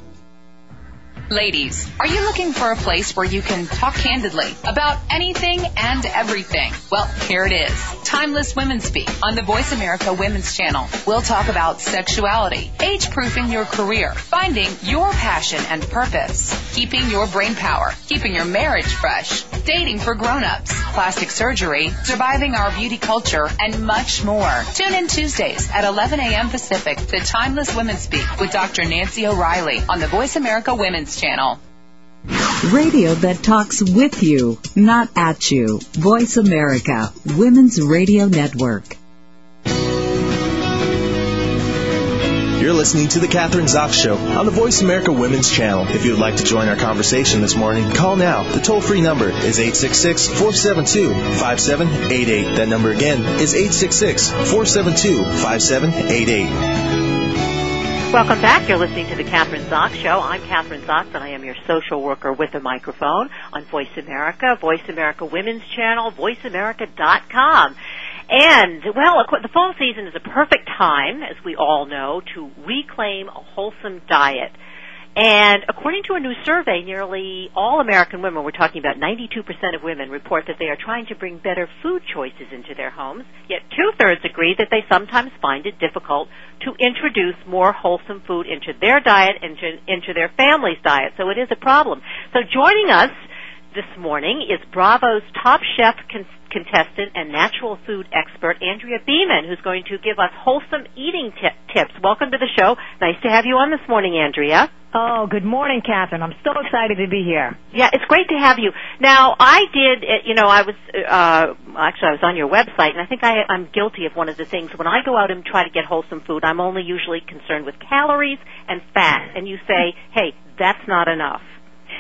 Ladies, are you looking for a place where you can talk candidly about anything and everything? Well, here it is. Timeless Women Speak on the Voice America Women's Channel. We'll talk about sexuality, age proofing your career, finding your passion and purpose, keeping your brain power, keeping your marriage fresh, dating for grown-ups, plastic surgery, surviving our beauty culture, and much more. Tune in Tuesdays at 11 a.m. Pacific to Timeless Women Speak with Dr. Nancy O'Reilly on the Voice America Women's Channel. Radio that talks with you, not at you. Voice America, Women's Radio Network. You're listening to The Kathryn Zox Show on the Voice America Women's Channel. If you would like to join our conversation this morning, call now. The toll free number is 866 472 5788. That number again is 866 472 5788. Welcome back. You're listening to the Kathryn Zox Show. I'm Kathryn Zox, and I am your social worker with a microphone on Voice America, Voice America Women's Channel, VoiceAmerica.com. And, well, the fall season is a perfect time, as we all know, to reclaim a wholesome diet. And according to a new survey, nearly all American women, we're talking about 92% of women, report that they are trying to bring better food choices into their homes. Yet two thirds agree that they sometimes find it difficult to introduce more wholesome food into their diet and into, into their family's diet. So it is a problem. So joining us this morning is Bravo's top chef contestant and natural food expert, Andrea Beaman, who's going to give us wholesome eating t- tips. Welcome to the show. Nice to have you on this morning, Andrea. Oh, good morning, Kathryn. I'm so excited to be here. Yeah, it's great to have you. Now, I did, uh, you know, I was, uh, actually I was on your website, and I think I, I'm guilty of one of the things. When I go out and try to get wholesome food, I'm only usually concerned with calories and fat. And you say, hey, that's not enough.